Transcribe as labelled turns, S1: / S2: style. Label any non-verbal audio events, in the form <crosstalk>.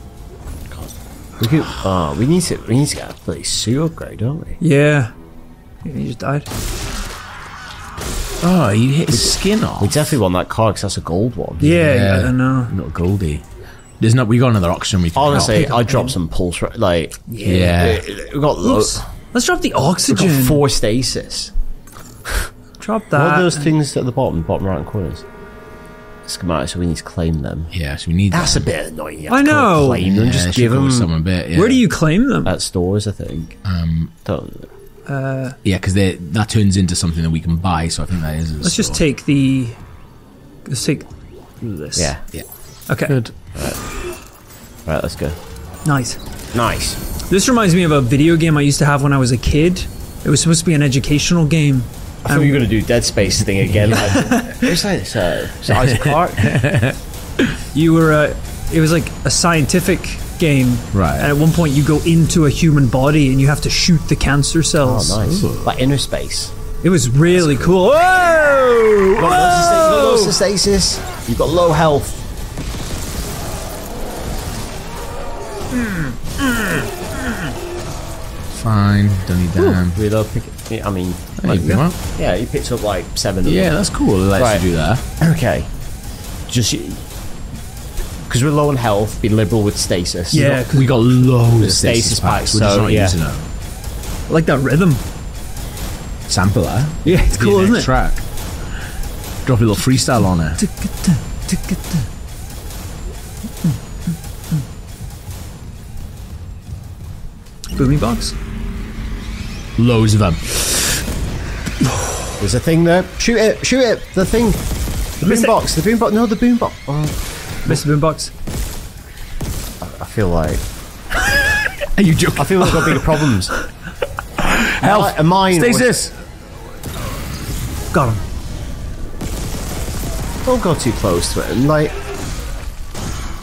S1: We could. Oh, we need to. We need to get a bloody suit upgrade, don't we?
S2: Yeah. Yeah, He just died.
S3: Oh, you hit his skin off.
S1: We definitely want that car because that's a gold one.
S2: Yeah,
S3: Yeah.
S2: I don't know.
S3: Not Goldie. There's not. We got another oxygen. We can
S1: Honestly,
S3: drop.
S1: I dropped some pulse. ra- Like,
S3: Yeah.
S1: we got lo-
S2: Oops. Let's drop the
S1: we got
S2: oxygen.
S1: four stasis.
S2: Drop that.
S1: What are those things at the bottom, bottom right corners? Schematics, so we need to claim them.
S3: Yeah, so we need.
S1: That's a
S3: that.
S1: bit annoying. You
S2: I
S1: have to
S2: know.
S1: Claim them,
S3: Yeah,
S1: just
S3: should
S1: give
S3: go with
S1: them
S3: someone a bit. Yeah.
S2: Where do you claim them?
S1: at stores. I think.
S3: Um,
S1: Don't.
S2: Uh,
S3: yeah, because they that turns into something that we can buy. So I think that is. a
S2: let's just take the. Let's take this.
S1: Yeah.
S3: Yeah.
S2: Okay.
S3: Good.
S1: Right. Let's go.
S2: Nice.
S1: Nice.
S2: This reminds me of a video game I used to have when I was a kid. It was supposed to be an educational game.
S1: I thought you were going to do Dead Space thing again. <laughs> Like, who's that? It's, uh, it's Isaac Clarke. <laughs>
S2: You were uh, it was like a scientific game.
S3: Right.
S2: And at one point you go into a human body and you have to shoot the cancer
S1: Oh,
S2: cells.
S1: nice. Like inner space.
S2: It was really cool. Whoa!
S1: You've got lots of sta- you've got
S2: Whoa!
S1: lots of stasis. You've got low health.
S3: Fine, don't need damn.
S1: Reload, pick it. I mean,
S3: There
S1: like,
S3: you go.
S1: yeah, he picked up like seven. Of
S3: Yeah,
S1: them.
S3: that's cool. It lets
S1: Right.
S3: you do that. <clears throat>
S1: Okay. Just because we're low on health, be liberal with stasis.
S2: Yeah,
S3: We got loads of
S1: stasis
S3: stasis
S1: packs,
S3: packs. We're just
S1: so,
S3: not
S1: yeah.
S3: using them.
S2: I like that rhythm.
S3: Sample that.
S2: Yeah, it's
S3: Be
S2: cool,
S3: the
S2: isn't it?
S3: Track. Drop a little freestyle on it.
S2: Boomy box.
S3: Loads of them.
S1: There's a thing there. Shoot it! Shoot it! The thing. The boom box. The boom box. No, the boom box. Oh,
S2: Missed the boom box.
S1: I feel like
S3: Are you joking?
S1: I feel like I've got bigger problems.
S3: Health.
S1: And mine. was-
S3: Stasis.
S2: Got him.
S1: Don't go too close to it. Like,